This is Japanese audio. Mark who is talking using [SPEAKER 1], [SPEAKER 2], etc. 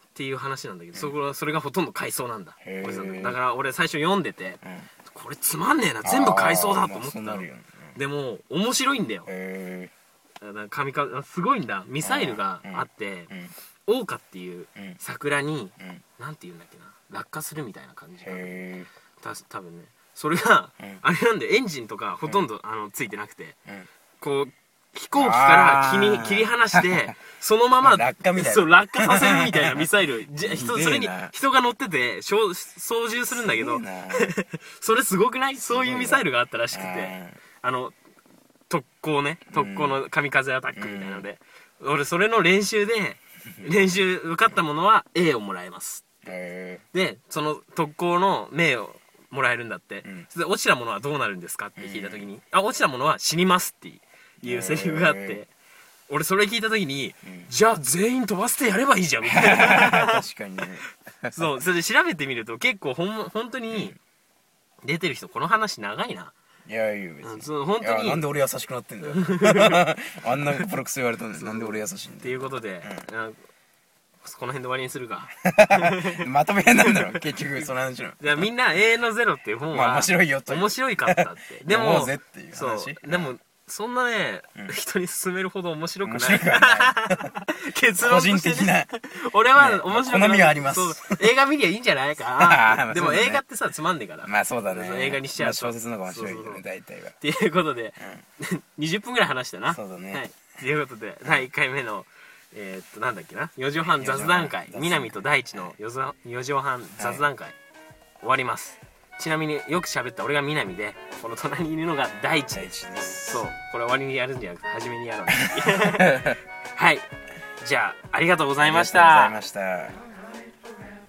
[SPEAKER 1] ていう話なんだけどそこはそれがほとんど回想なんだ
[SPEAKER 2] へー
[SPEAKER 1] おじさんのだから俺最初読んでて
[SPEAKER 2] うん
[SPEAKER 1] これつまんねえな全部回想だと思ってた
[SPEAKER 2] あーまあそうな
[SPEAKER 1] の
[SPEAKER 2] るよねうん
[SPEAKER 1] でも面白いんだよ
[SPEAKER 2] へ
[SPEAKER 1] だから神風すごいんだミサイルがあって
[SPEAKER 2] えうん
[SPEAKER 1] 桜花っていう
[SPEAKER 2] うん
[SPEAKER 1] 桜に
[SPEAKER 2] うん
[SPEAKER 1] なんて言うんだっけな落下するみたいな感じ
[SPEAKER 2] へえ
[SPEAKER 1] た多分ねそれが、
[SPEAKER 2] うん
[SPEAKER 1] あれなんでエンジンとかほとんど、あのついてなくて
[SPEAKER 2] うん
[SPEAKER 1] こう飛行機から切り
[SPEAKER 2] あー
[SPEAKER 1] 切り離して そのまま
[SPEAKER 2] 落下みたいな
[SPEAKER 1] そう落下させるみたいなミサイルじ ゃ
[SPEAKER 2] すげえ
[SPEAKER 1] 人
[SPEAKER 2] な
[SPEAKER 1] それに人が乗っててしょう操縦するんだけど
[SPEAKER 2] すげえな
[SPEAKER 1] それすごくないそういうミサイルがあったらしく
[SPEAKER 2] あ
[SPEAKER 1] て
[SPEAKER 2] ー
[SPEAKER 1] あの特攻ね特攻の神風アタックみたいなので、俺それの練習 で練習受かったものは A をもらえます
[SPEAKER 2] え
[SPEAKER 1] でその特攻の名をもらえるんだって、
[SPEAKER 2] うん
[SPEAKER 1] それで落ちたものはどうなるんですかって聞いた時に、あ落ちたものは死にますっていうセリフがあって、
[SPEAKER 2] へ
[SPEAKER 1] 俺それ聞いた時に、じゃあ全員飛ばせてやればいいじゃんみたいな
[SPEAKER 2] ー確かにね
[SPEAKER 1] そうそれで調べてみると結構ほん本当に出てる人この話長いな、
[SPEAKER 2] いやいや別
[SPEAKER 1] うん、
[SPEAKER 2] に
[SPEAKER 1] そう本
[SPEAKER 2] い
[SPEAKER 1] 当
[SPEAKER 2] や
[SPEAKER 1] に
[SPEAKER 2] なんで俺優しくなっ てんだよあんなプロクソ言われたのになんで俺優しいん
[SPEAKER 1] っ
[SPEAKER 2] だ
[SPEAKER 1] ていうことで、あこの辺で終わりにするか
[SPEAKER 2] よまとめなんだろ 結局その話の
[SPEAKER 1] じゃあみん な「永遠のゼロ」っていう本
[SPEAKER 2] まあ
[SPEAKER 1] は
[SPEAKER 2] 面白いよという
[SPEAKER 1] 面白いかったってで
[SPEAKER 2] 飲も
[SPEAKER 1] も
[SPEAKER 2] うぜっていう
[SPEAKER 1] そう
[SPEAKER 2] 話
[SPEAKER 1] でもそんなね、人に勧めるほど面白く
[SPEAKER 2] 面
[SPEAKER 1] な
[SPEAKER 2] 白
[SPEAKER 1] い
[SPEAKER 2] いからな
[SPEAKER 1] 結
[SPEAKER 2] 個
[SPEAKER 1] 論と
[SPEAKER 2] 人
[SPEAKER 1] して、ね、
[SPEAKER 2] 的な
[SPEAKER 1] 俺
[SPEAKER 2] ね
[SPEAKER 1] は面白くない
[SPEAKER 2] 好みがあります
[SPEAKER 1] そう映画見りゃいいんじゃないか
[SPEAKER 2] まあ
[SPEAKER 1] なでも
[SPEAKER 2] そうだね
[SPEAKER 1] 映画ってさつまんねえから、
[SPEAKER 2] まあそうだね
[SPEAKER 1] そう映画にしちゃう
[SPEAKER 2] ま
[SPEAKER 1] と
[SPEAKER 2] あ小説の方が面白いけ
[SPEAKER 1] そう
[SPEAKER 2] ど
[SPEAKER 1] そ
[SPEAKER 2] ね
[SPEAKER 1] う
[SPEAKER 2] 大体は
[SPEAKER 1] っていうことで、20分ぐら い話したな
[SPEAKER 2] そうだね
[SPEAKER 1] はい、ということで第1回目のえーっとなんだっけな4畳半雑談会
[SPEAKER 2] 四
[SPEAKER 1] 南
[SPEAKER 2] 畳半雑談会
[SPEAKER 1] と大地の 4, 畳半雑談会、終わりますちなみによく喋った俺が南でこの隣にいるのが大地
[SPEAKER 2] 大事です
[SPEAKER 1] そうこれ終わりにやるんじゃなくて初めにやろう はいじゃあありがとうございまし
[SPEAKER 2] あり
[SPEAKER 1] た
[SPEAKER 2] がとうございました